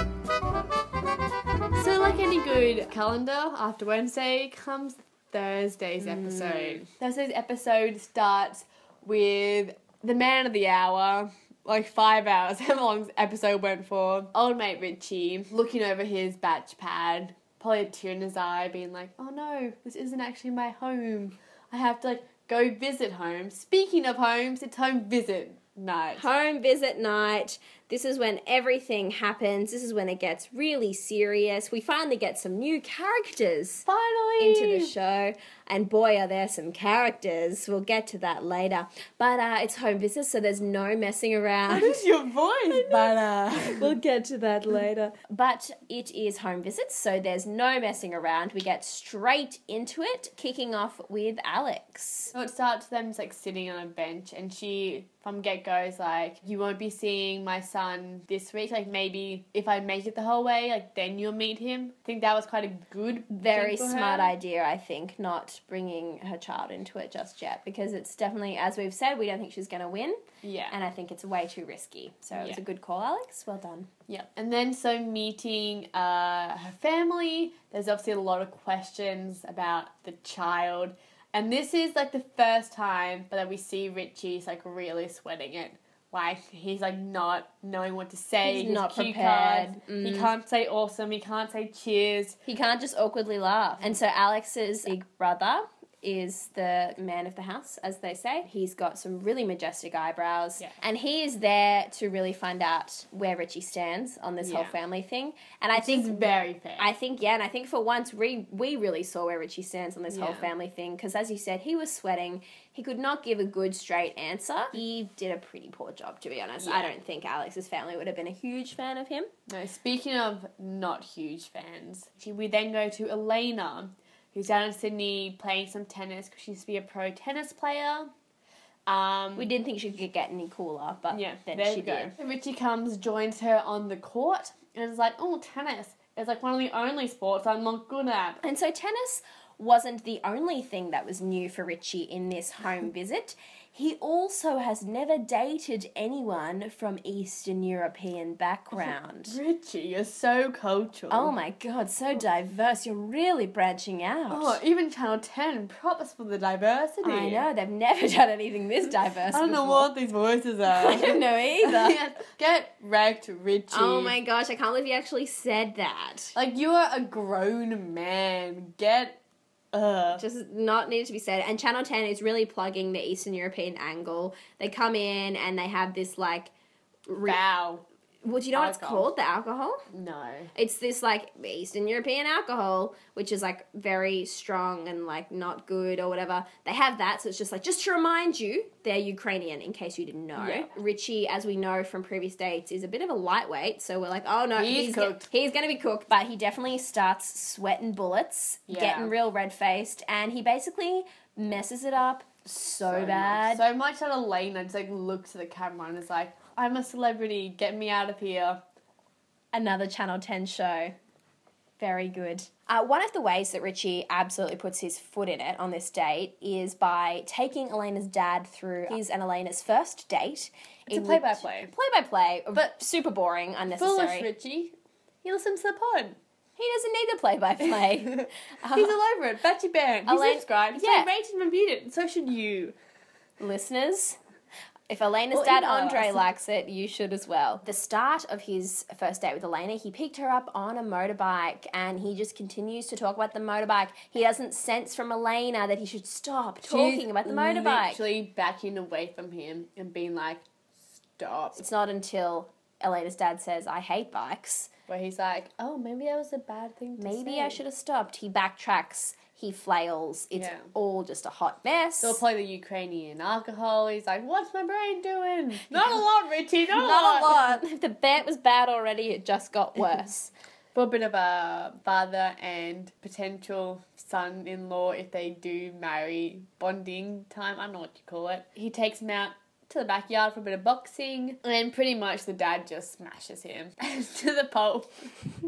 So, like any good calendar, after Wednesday comes Thursday's Mm. episode. Thursday's episode starts with the man of the hour, like five hours, how long the episode went for. Old mate Richie looking over his batch pad, probably a tear in his eye, being like, oh no, this isn't actually my home. I have to like go visit home. Speaking of homes, it's home visit night. Home visit night. This is when everything happens. This is when it gets really serious. We finally get some new characters Finally! into the show. And boy, are there some characters. We'll get to that later. But uh, it's home business, so there's no messing around. your voice, but uh, we'll get to that later. But it is home visits, so there's no messing around. We get straight into it, kicking off with Alex. So it starts them just, like sitting on a bench, and she from get go is like, "You won't be seeing my son this week. Like maybe if I make it the whole way, like then you'll meet him." I think that was quite a good, Very thing for smart her. idea, I think, not bringing her child into it just yet because it's definitely, as we've said, we don't think she's going to win, Yeah, and I think it's way too risky. So it was Yeah. a good call, Alex. Well done. yeah. And then so meeting uh, her family. There's obviously a lot of questions about the child, and this is like the first time that we see Richie's like really sweating it. Like he's like not knowing what to say. He's his not cue prepared. Mm. cards. He can't say awesome. He can't say cheers. He can't just awkwardly laugh. And so Alex's big brother is the man of the house, as they say. He's got some really majestic eyebrows. Yeah. And he is there to really find out where Richie stands on this whole Yeah. family thing. And I It's think very fair. Mm-hmm. I think yeah, and I think for once we we really saw where Richie stands on this whole Yeah. family thing because as you said, he was sweating. He could not give a good straight answer. He did a pretty poor job, to be honest. I Yeah. don't think Alex's family would have been a huge fan of him. No, speaking of not huge fans, she- we then go to Elena, who's down in Sydney playing some tennis because she used to be a pro tennis player. Um, We didn't think she could get any cooler, but yeah, then there she you go. did. So Richie comes, joins her on the court, and is like, "Oh, tennis is like one of the only sports I'm not good at." And so tennis wasn't the only thing that was new for Richie in this home visit. He also has never dated anyone from Eastern European background. Richie, you're so cultural. Oh my god, so diverse. You're really branching out. Oh, even Channel Ten props for the diversity. I know, they've never done anything this diverse. I don't know before. what these voices I are. don't know either. Yes, Get wrecked, Richie. oh my gosh, I can't believe you actually said that. Like you are a grown man. Get uh just not needed to be said. And Channel 10 is really plugging the Eastern European angle. They come in and they have this like. Re- bow. well, do you know what it's alcohol. called? The alcohol? No. It's this like Eastern European alcohol, which is like very strong and like not good or whatever. They have that, so it's just like just to remind you they're Ukrainian in case you didn't know. Yeah. Richie, as we know from previous dates, is a bit of a lightweight, so we're like, oh no, He's go- cooked. he's going to be cooked, but he definitely starts sweating bullets, Yeah. getting real red faced, and he basically messes it up so, much- bad. So much that Elena just like looks at the camera and is like, I'm a celebrity, get me out of here. another Channel 10 show. Very good. Uh, one of the ways that Richie absolutely puts his foot in it on this date is by taking Elena's dad through his and Elena's first date. It's a play by play. Play by play, but super boring, unnecessary. Foolish Richie. He listens to the pod. He doesn't need the play by play. He's all over it. Betty Band. He Oh. Elaine- subscribed. He's yeah. yeah. rated and reviewed it. And so should you. Listeners, if Elena's Or dad email Andre us. likes it, you should as well. The start of his first date with Elena, he picked her up on a motorbike and he just continues to talk about the motorbike. He doesn't sense from Elena that he should stop talking She's about the motorbike. Literally backing away from him and being like, stop. It's not until Elena's dad says, I hate bikes, Where he's like, oh, maybe that was a bad thing to maybe say." I should have stopped. He backtracks, he flails. It's Yeah. all just a hot mess. They'll play the Ukrainian alcohol. He's like, what's my brain doing? Not a lot, Richie, not, not a lot. If the bet was bad already, it just got worse. For a bit of a father and potential son in law, if they do marry, bonding time, I don't know what you call it. He takes him out to the backyard for a bit of boxing, and pretty much the dad just smashes him to the pulp.